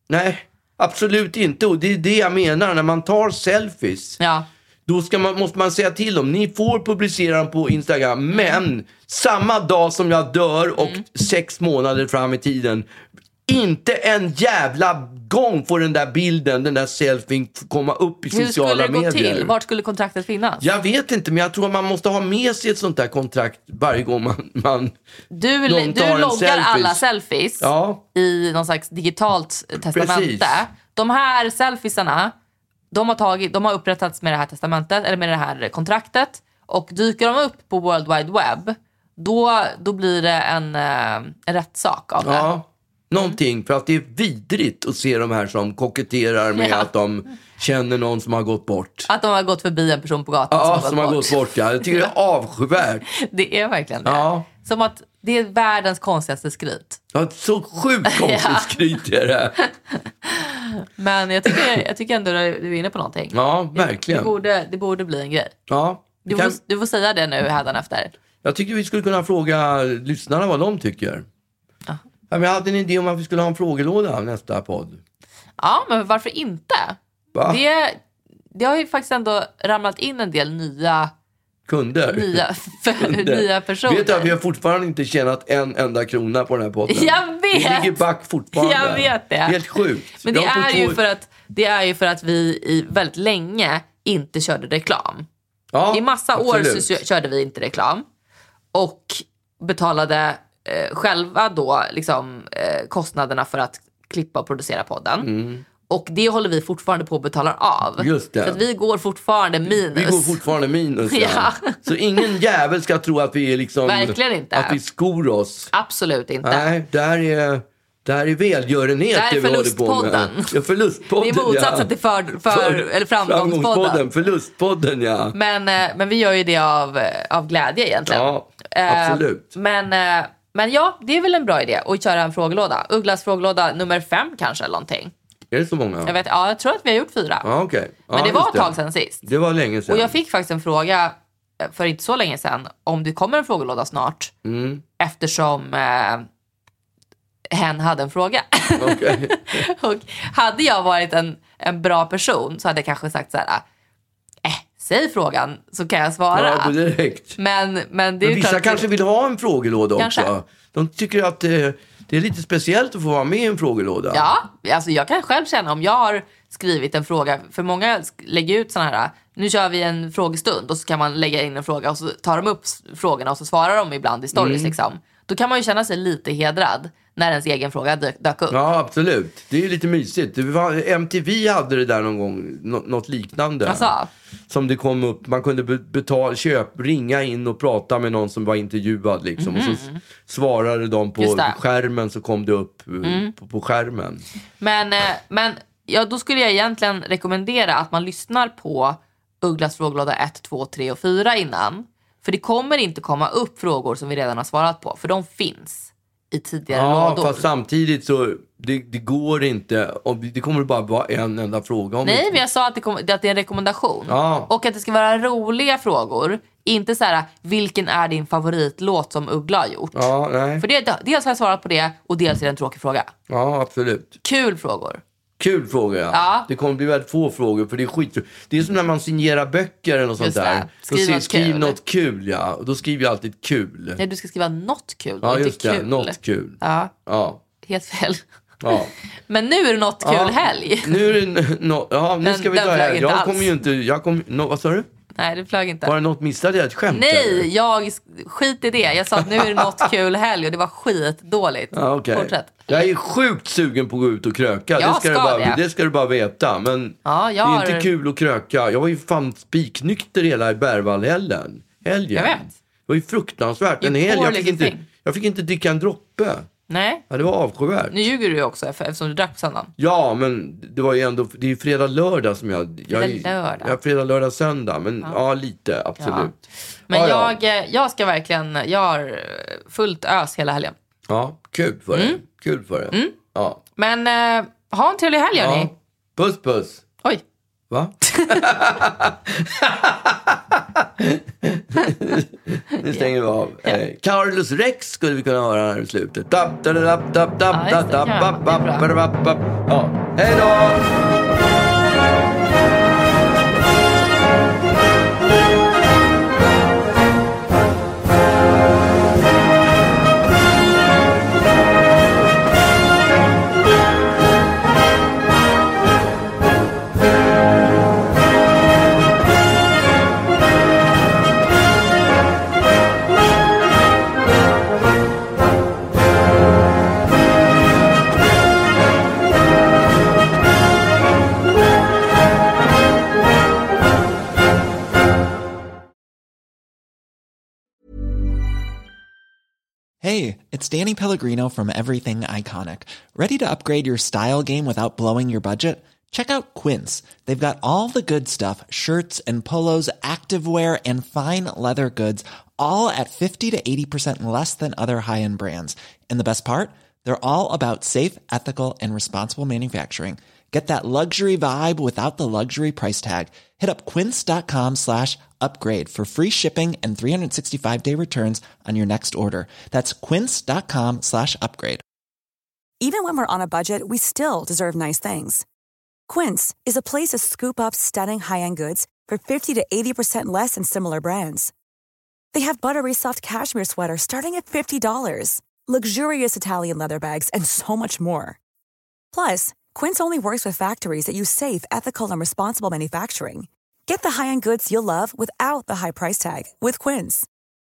nej, absolut inte. Och det är det jag menar, när man tar selfies. Ja, Då ska man, måste man säga till dem, ni får publicera den på Instagram, men samma dag som jag dör och Mm. sex månader fram i tiden, inte en jävla gång får den där bilden, den där selfien f- komma upp i hur skulle sociala det gå medier. till? Vart skulle kontraktet finnas? Jag vet inte, men jag tror att man måste ha med sig ett sånt där kontrakt varje gång man... man Du, de tar du en loggar selfies. alla selfies ja, i någon slags digitalt eh, testamente. Precis. De här selfiesarna, de har, tagit, de har upprättats med det här testamentet eller med det här kontraktet och dyker de upp på World Wide Web då, då blir det en, eh, en rättssak av det. ja. Någonting, för att det är vidrigt att se de här som koketterar med Ja. att de känner någon som har gått bort. Att de har gått förbi en person på gatan Ja, som, som har gått bort ja. Jag tycker det är avskyvärt. Det är verkligen det. Ja. Som att det är världens konstigaste skryt. Ja, så sjukt konstigt skryt är det. Men jag tycker, jag tycker ändå att du är inne på någonting. Ja, Det verkligen. borde, det borde bli en grej. Ja, Du, det kan, får, du får säga det nu hädanefter. jag tycker vi skulle kunna fråga lyssnarna vad de tycker. Ja, men jag hade en idé om att vi skulle ha en frågelåda nästa podd. Ja, men varför inte? Va? Det, det har ju faktiskt ändå ramlat in en del nya, Kunder. nya, nya personer. Vet du att vi har fortfarande inte tjänat en enda krona på den här podden? Jag vet! Vi ligger back fortfarande. Jag vet det. Helt sjukt. Men det Vi har är, på ju två- för att, det är ju för att vi i väldigt länge inte körde reklam. ja, I massa år absolut. så kö- körde vi inte reklam. Och betalade eh, själva då liksom, eh, kostnaderna för att klippa och producera podden. Och det håller vi fortfarande på att betala av. Mm. Just det. Så att vi går fortfarande minus. Vi går fortfarande minus. Ja. Så ingen jävel ska tro att vi är liksom... Verkligen inte. Att vi skor oss. Absolut inte. Nej, där är... Där är välgörenhet Där är det vi håller på med. förlustpodden. Ja, Det förlustpodden. är motsatsen ja. till för, för, eller framgångspodden. Förlustpodden, ja. Men, eh, men vi gör ju det av, eh, av glädje egentligen. Ja, Eh, absolut. Men, eh, men ja, det är väl en bra idé att köra en frågelåda. Ugglas frågelåda nummer fem kanske eller någonting. Är det så många? Jag, vet, ja, jag tror att vi har gjort fyra. Ja, okej. Ja, men det var just ett tag sedan sist. Det var länge sedan. Och jag fick faktiskt en fråga eh, för inte så länge sedan om det kommer en frågelåda snart. Mm. Eftersom eh, hen hade en fråga. Okej. Och hade jag varit en, en bra person så hade jag kanske sagt så här. Eh, säg frågan så kan jag svara. Ja, på direkt. Men, men det är Men ju klart vissa att- kanske vill ha en frågelåda Kanske. också. De tycker att eh, det är lite speciellt att få vara med i en frågelåda. Ja, alltså jag kan själv känna om jag har skrivit en fråga. För många sk- lägger ut sådana här, nu kör vi en frågestund och så kan man lägga in en fråga och så tar de upp s- frågorna och så svarar de ibland Mm. i stories liksom. Då kan man ju känna sig lite hedrad när ens egen fråga dök, dök upp. Ja, absolut. Det är ju lite mysigt. Det var, MTV hade det där någon gång, nå- något liknande. Alltså, Som det kom upp, man kunde be- betala, köp, ringa in och prata med någon som var intervjuad. Liksom. Och så s- svarade de på Mm-hmm. Just det. Mm. skärmen så kom det upp eh, på, på skärmen. men eh, men ja, då skulle jag egentligen rekommendera att man lyssnar på Ugglas frågelåda 1, 2, 3 och 4 innan. För det kommer inte komma upp frågor som vi redan har svarat på, för de finns i tidigare Ja, lådor. fast samtidigt så det, det går inte. Om- Det kommer bara vara en enda fråga. Om Nej, inte- men jag sa att det, kom, att det är en rekommendation. Ja. Och att det ska vara roliga frågor. Inte så här, vilken är din favoritlåt som Uggla har gjort? Ja, nej. För det, dels har jag svarat på det och dels är det en tråkig fråga. ja, absolut. Kul frågor. Kul fråga, ja. Ja. Det kommer bli väldigt få frågor, för det är skit. Det är som när man signerar böcker eller något sånt Just det. där. Då Skriv ser- något skriv kul. något kul, ja. Och då skriver jag alltid kul. Nej, du ska skriva något kul. ja, inte just det. kul. Något kul. Ja, Ja. helt fel. ja. Men nu är det något kul Ja. helg. Nu är det n- nå- ja, nu Mm. Den- ska vi den ta flög här. inte Jag alls. kommer ju inte... Jag kom, nå- vad sa du? Nej, det flög inte. Var det något? Missade jag ett skämt? eller? Nej, jag skit i det. Jag sa att nu är det något kul helg och det var skitdåligt. Ja, okej. Fortsätt. Jag är sjukt sugen på att gå ut och kröka. Jag det, ska du ska bara, det. det. ska du bara veta. Men Ja, jag det är har- inte kul att kröka. Jag var ju fan spiknykter hela Berwaldhelgen. Helgen. Jag vet. Det var ju fruktansvärt. En You helg. poor Jag fick, little inte, thing. jag fick inte dricka en droppe. Nej, Ja, det var avskyvärt. nu ljuger du ju också eftersom du drack på söndagen. Ja, men det var ju ändå... Det är ju fredag, lördag som jag... jag Fredag, lördag. Ja, fredag, lördag, söndag. Men ja, lite. Absolut. Men Ja, ja. jag, eh, jag ska verkligen, jag har eh, fullt ös hela helgen. Ja, kul för dig. Mm. Kul för dig. Ja. Men eh, ha en trevlig helg hörni. ja. Puss, puss. Oj. Va? nu stänger vi av. Eh, Carlos Rex skulle vi kunna höra här i slutet. Tapp, da, da, dapp, dapp, dapp, Ja, just det. dapp, Ja, dapp, det är bra. dapp, dapp, dapp, dapp. Ja, hej då! Hey, it's Danny Pellegrino from Everything Iconic. Ready to upgrade your style game without blowing your budget? Check out Quince. They've got all the good stuff shirts and polos, activewear, and fine leather goods, all at 50 to 80% less than other high-end brands. And the best part? They're all about safe, ethical, and responsible manufacturing. Get that luxury vibe without the luxury price tag. Hit up quince.com slash upgrade for free shipping and 365-day returns on your next order. That's quince.com slash upgrade. Even when we're on a budget, we still deserve nice things. Quince is a place to scoop up stunning high end goods for 50 to 80% less than similar brands. They have buttery soft cashmere sweaters starting at $50, luxurious Italian leather bags, and so much more. Plus, Quince only works with factories that use safe, ethical, and responsible manufacturing. Get the high-end goods you'll love without the high price tag with Quince.